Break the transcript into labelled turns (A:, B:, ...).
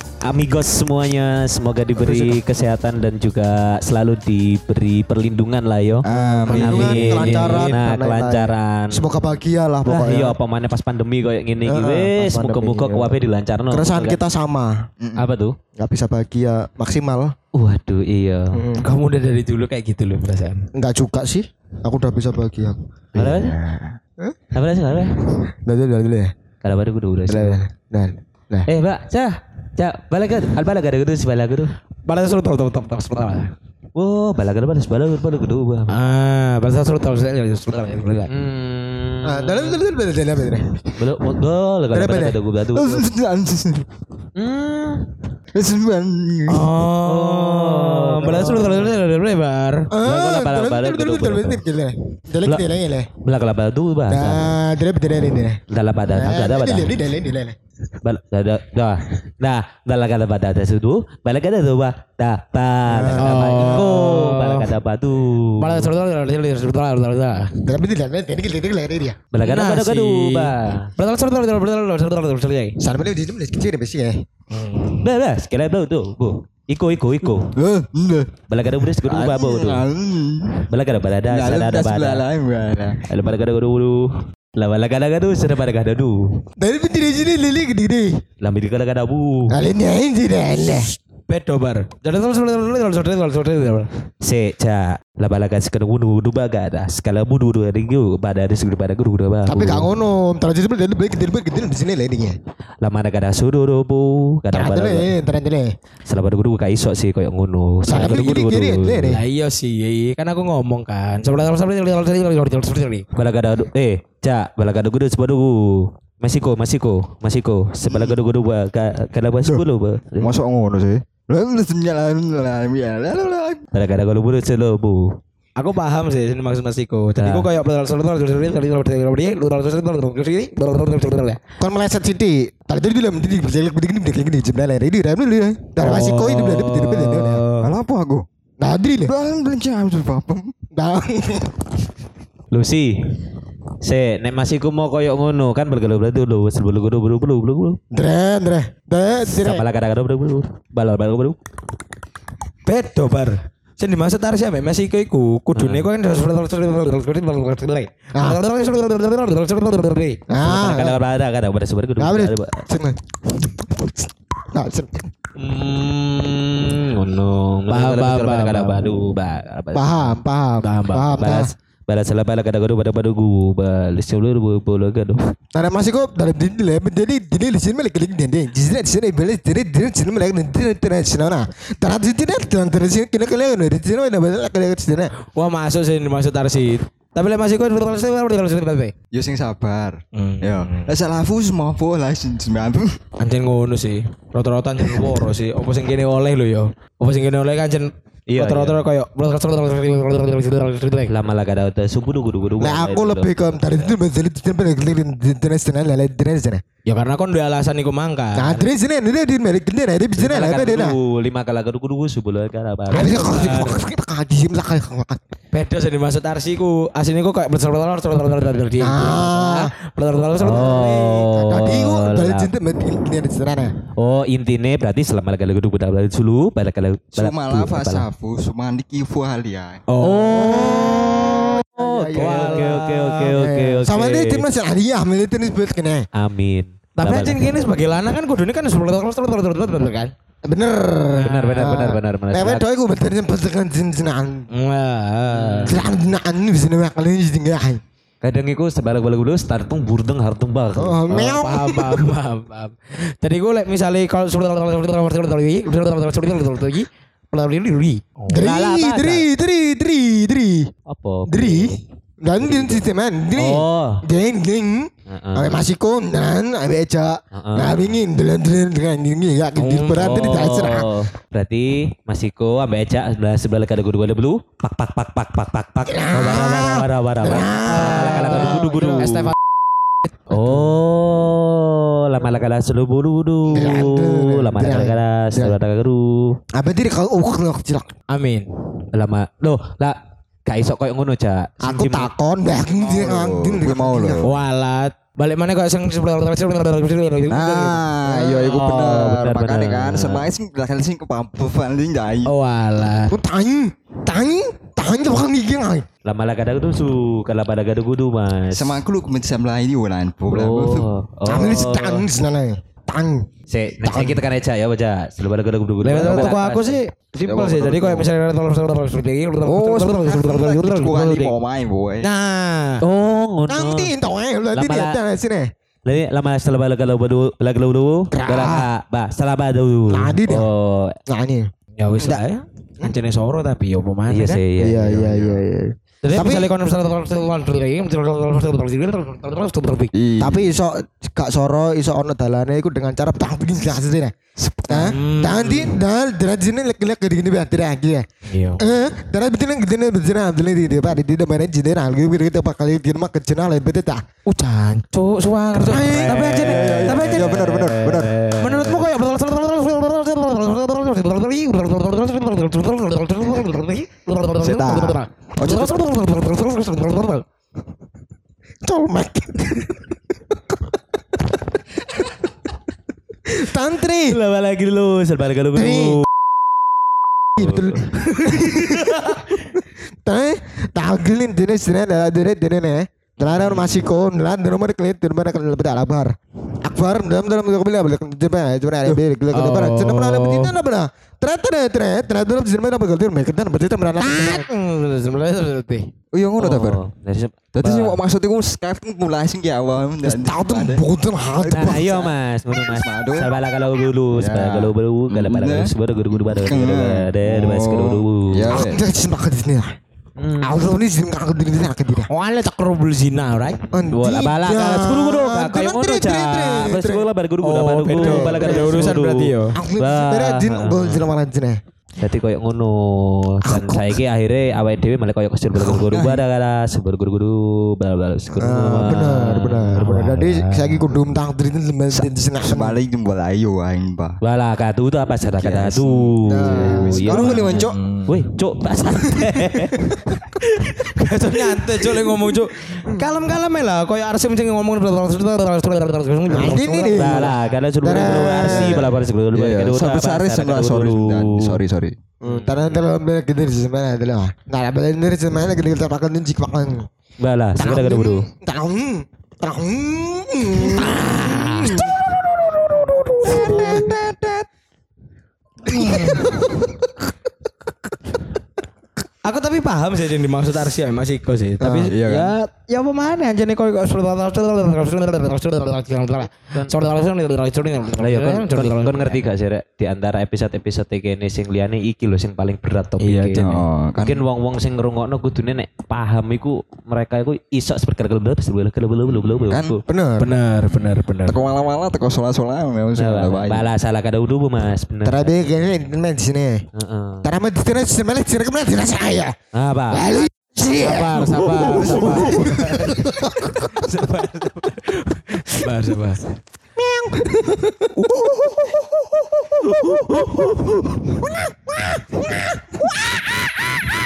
A: amigos semuanya? Semoga diberi kesehatan dan juga selalu diberi perlindungan lah yo.
B: Perlindungan,
A: Amin.
B: kelancaran,
A: Nah,
B: dan lain-lain.
A: kelancaran.
B: Semoga bahagia lah pokoknya.
A: iya apa mana pas pandemi kayak gini
B: Heeh,
A: iki wis
B: pas pandemi
A: muga-muga kuwabe dilancarno.
B: Keresahan kita sama.
A: apa tuh?
B: Nggak bisa bahagia maksimal.
A: Waduh iya.
C: Kamu udah dari dulu kayak gitu loh perasaan.
B: Enggak juga sih. Aku udah bisa bahagia.
A: Apa Apa sih? Apa?
B: Udah dulu, udah dulu ya.
A: Kalau baru kudu udah.
B: Udah, udah. Nah, nah.
A: Eh, Mbak, cah. Cah, balik ke al balik ada kudu balik kudu.
C: Pada suruh tahu tahu tahu tahu tahu.
A: Oh, balik ada balas balik balik kudu. Bang.
C: Ah, pada suruh tahu saya suruh tahu.
A: Hmm.
B: Nah, dalam dalam dalam dalam dalam dalam.
A: Belum balik
B: deh?
A: ada batu. Hmm.
C: Oh, pada suruh tahu saya lebar.
B: Ah,
A: kudu.
B: dalam dalam dalam dalam dalam.
A: Belak kalau batu bah.
B: Nah, dalam dalam dalam.
A: Dalam pada enggak ada pada.
B: Dalam dalam dalam.
A: Balik ada dah. Nah, dalam kada pada ada sudu, ada bah. Dah, balik ada batu. Balik ada batu.
C: Pada suruh tahu suruh tahu suruh tahu.
B: Dalam dalam dalam dalam dalam dia.
A: Ada pada kudu bah.
C: Pada suruh tahu suruh tahu suruh tahu suruh tahu.
B: Sana mana di dalam kecil besi ya.
A: Bah, bah, sekali bau tuh, bu. Iko, iko, iko.
B: Eh, enggak.
A: Balik ada beres kudu bah bau tuh. Balik ada pada ada, ada ada Lah balik ada kudu, sudah pada kada.
B: Dari pintu di sini lili gede gede.
A: Lambi di kada kada bu.
B: Kalian yang ini dah.
C: Pedo bar. Jadi tahu suruh tahu suruh tahu suruh tahu.
A: Se ca la balaga sekali budu budu baga ada sekala budu budu ada gitu pada ada segede pada guru guru bah.
B: Tapi gak ngono, terus jadi dari balik dari balik di sini lah ini.
A: La mana kada do bu kada
B: Terus
A: pada.
B: terus.
A: Salah pada guru ka iso sih koyo ngono. Salah pada guru guru.
C: Lah iya sih, kan aku ngomong kan. Suruh tahu suruh tahu suruh tahu.
A: Balaga ada eh balaga ada guru sepadu. Masiko, masiko, masiko. Sebelah guru ba kada ba sepuluh ba.
D: Masuk ngono sih.
A: Guru guru selo bu.
C: Aku paham sih ini maksud Mas Iko. Jadi aku kayak
B: Kon meleset sini. Tadi tadi bilang begini begini begini begini begini jembalan ini dah dulu. Dari masih koi ini begini begini.
D: Malah apa aku?
B: Nah, Adri lah.
D: Belum belum jam tuh papa.
B: Nah,
A: Lucy. Se, nek masiku mau koyo ngono kan bergelu berarti lu sebelum guru guru guru guru guru.
B: Dre, Dre, Dre, Dre.
A: Bala kada kada guru guru. Bala bala guru.
C: Pedo bar. Sing dimaksud tarik siapa? Mas Iko iku kudune kok
B: Nah,
A: Kada kada kada pada sebar guru.
B: nah, bener. Sini. Nah, sini.
A: Hmm, ngono.
C: Paham, paham, paham,
A: Kada
C: paham.
A: badu ba.
B: Paham, paham,
C: Paham,
B: paham.
A: Balas balas salah bala kada guru pada pada gu. Balas sebelum bola gado.
B: Nah, masih kok dari dini lah. Jadi dini di sini malah keling dini. Di sini di sini balik dari di sini malah dini dini di sana. Tanah di sini tanah di sini kena kalian di sini malah balik kalian di sini.
C: Wah masuk sih dimaksud Tarsit. Tapi lek Mas Iko
D: Yo sing sabar. Yo. Lah salah fus mau lah sing sembilan.
C: Anjen ngono sih. Rata-rata anjen loro sih. Apa sing kene oleh lho yo. Apa sing kene oleh kan
A: Iya,
C: rata-rata koyo
A: Lama lah kada subuh guru guru.
B: Nah, aku lebih ke dari dini dari keling di sini sana lah di sini.
C: Ya karena kon duwe alasan iku mangkat.
B: Nah, di sini ini di balik keling di sini lah ada dah.
A: lima kali guru guru sebelum kada apa.
B: Ada kok kaji lah kayak
C: Beda sih dimaksud Tarsi ku asine ku kayak
B: Ah.
A: Oh.
B: Tadi aku dari sini balik keling di sana.
A: Oh intinya berarti selama kali guru pada balik dulu pada kali.
D: Sumala fasafu sumandiki fualia.
C: Oh.
A: Oke oke oke oke oke oke.
B: Sama ini timnas hadiah, ini timnas buat kena.
A: Amin.
C: Tapi anjing gini sebagai lana kan kudune kan
B: Bener.
A: Benar benar benar benar benar.
B: Lewe doy gue betul yang pesekan jinjinan.
C: Wah.
B: Jinjinan jinjinan di sini mak kalian jinjinan.
A: Kadang iku sebalik balik dulu startung burdeng hartung bal.
B: Oh,
C: Oh,
B: meow.
C: paham, paham, paham. Jadi gue like, misalnya kalau
B: Dri, dri, dri, dri, dri,
A: Apa?
B: dri. Dan di sisteman, dri.
A: Oh.
B: Ding, ding. Abe masih konan, eca.
A: Heeh.
B: Nah, ingin dolan dolan dengan ini ya, gitu berarti di dasar.
A: Oh, berarti Masiko ambek Eca sebelah sebelah kada guru ada belu pak pak pak pak pak pak pak. Oh, bara bara bara bara. Kala guru guru. Oh, lama lama kala selu bulu bulu. Lama lama kala selu kala guru.
B: Abe diri kalau oh kalau kecil.
C: Amin.
A: Lama. Loh, lah gak iso koyo ngono, Cak.
B: Aku takon dah dia ngangdin
D: gue mau loh.
C: Walat. Balik mana kok sing
D: Nah, iya iku
A: Oh,
D: bener.
A: bener,
D: Makanya kan semuanya sing belakang sing kepampuan sing jai.
C: Oh walat.
B: Aku tanya, tanya, tanya bakal mikir ngai.
A: Lama lah kadang tuh su, kalau pada gadu gudu mas.
D: Sama aku lu di wulan.
A: Oh, oh.
B: Kami ini tanya sana,
A: nah, saya kita kan aja ya baca. Sebelum gadu gudu gudu.
C: Lewat toko aku sih simpel sih. Jadi kayak misalnya
D: Oh, sebenarnya kurang di mau main boy.
C: Nah,
A: Oh.
B: Nanti tahu eh, nanti dia sini.
A: Lalu lama setelah balik kalau badu, balik kalau badu, balik bah, setelah badu.
B: Nadi dia.
A: Oh,
B: Nah ini.
C: ya wis lah ya. Kancane soro tapi yo pemain
A: iya
C: kan.
A: sih.
B: Iya iya iya iya.
C: Jadi
B: Tapi-
C: misalnya
D: Iya.
B: Tapi iso gak soro iso ono dalane iku dengan cara tak bikin jelas sih nah. Nanti dan dan sini lek-lek gini bantu lagi ya.
C: Iya.
B: Eh, betul yang gede yang betul di depan di depan ini jadi lagi kita bakal dia mah kecil lah betul tak.
C: Oh jancuk suara. Tapi aja nih, tapi aja.
D: Iya benar benar benar.
C: Kayak
B: Colmek. Tantri.
A: Lama lagi balik kalau
B: Tri.
A: badu.
B: Betul. Tapi tagelin dene adalah dene dene nih. Dalam masih kon, dalam dalam nomor klit, dalam mana kalau lebih akbar. Akbar dalam dalam kalau bila bila coba coba ada bila bila kalau mana cina mana lebih tidak ada Ternyata ternyata ternyata dalam sini mana kalau dia mereka dan berarti mereka
D: Oh iya ngono ta, Bar.
A: Oh, dari se-
D: Dadi sing maksud iku sekarang mulai sing ki awal.
B: tahu tuh bodoh hal.
A: Nah, iya mas, ngono mas.
D: Madu.
A: Sabala kalau dulu,
D: Ya.
A: sabala kalau dulu, kalau pada
D: Bener.
A: sebaru guru guru pada, ada ada mas kalau dulu.
D: Ya.
B: Aku cinta ke sini. Aku ini cinta ke diri aku tidak.
C: Wala tak kerubul zina, right?
A: Dua bala kalau guru guru, kayak ngono aja. Pas sekolah pada guru guru,
C: Oh,
A: guru,
C: beda.
A: bala
C: Beda urusan berarti yo.
B: Aku sebenarnya jin gue jin mana jin
A: Jadi koyo ngono. Dan saiki akhirnya awake dhewe malah koyo kesel guru guru pada kala sebar guru guru bala bala sekolah.
B: Ah, benar benar benar. Jadi saya lagi kudu mentang lemah di sini.
D: Sebalik jempol ayo aing, Pak.
A: Bala katu itu apa cara kata itu? Iya.
D: Sekarang ini wancok.
A: Wih, cok, tak santai.
C: Kacau nyantai cok lagi ngomong cok. Kalem-kalem ya lah. Kayak Arsim sing ngomong.
B: ini nih.
A: Bala, karena suruh guru arsi, bala bala sebelum dulu.
D: Iya, sampai sehari sebelah sorry. Sorry, sorry.
B: Tanah dalam bela gede di sana adalah. Nah, bela gede di sana gede kita pakai ninjik pakai.
A: Bala, sekarang gede buru.
B: Tang tang.
C: Aku tapi paham sih yang dimaksud Arsia Mas Iko sih. Tapi
D: Ah, iya
C: ya ya pemana aja nih kok
A: ya kon kon, kon ngerti gak sih Rek? di antara episode-episode kene sing liyane iki lho sing paling berat topiknya.
C: Iya.
D: Oh, kan.
A: Mungkin wong-wong sing ngrungokno kudune nek paham iku mereka iku iso seperti kalau belum sebelum kalau belum belum belum.
D: Kan
B: Benar.
C: Benar, benar, benar.
D: teko malam-malam teko sholat-sholat memang sudah baik.
A: Bala salah kada udu Mas, bener.
B: Terabe kayaknya internet di sini. Di sini sebenarnya di sini ke mana di saya.
A: Apa?
B: Lalu sih.
C: Sabar, sabar, sabar. Sabar, sabar.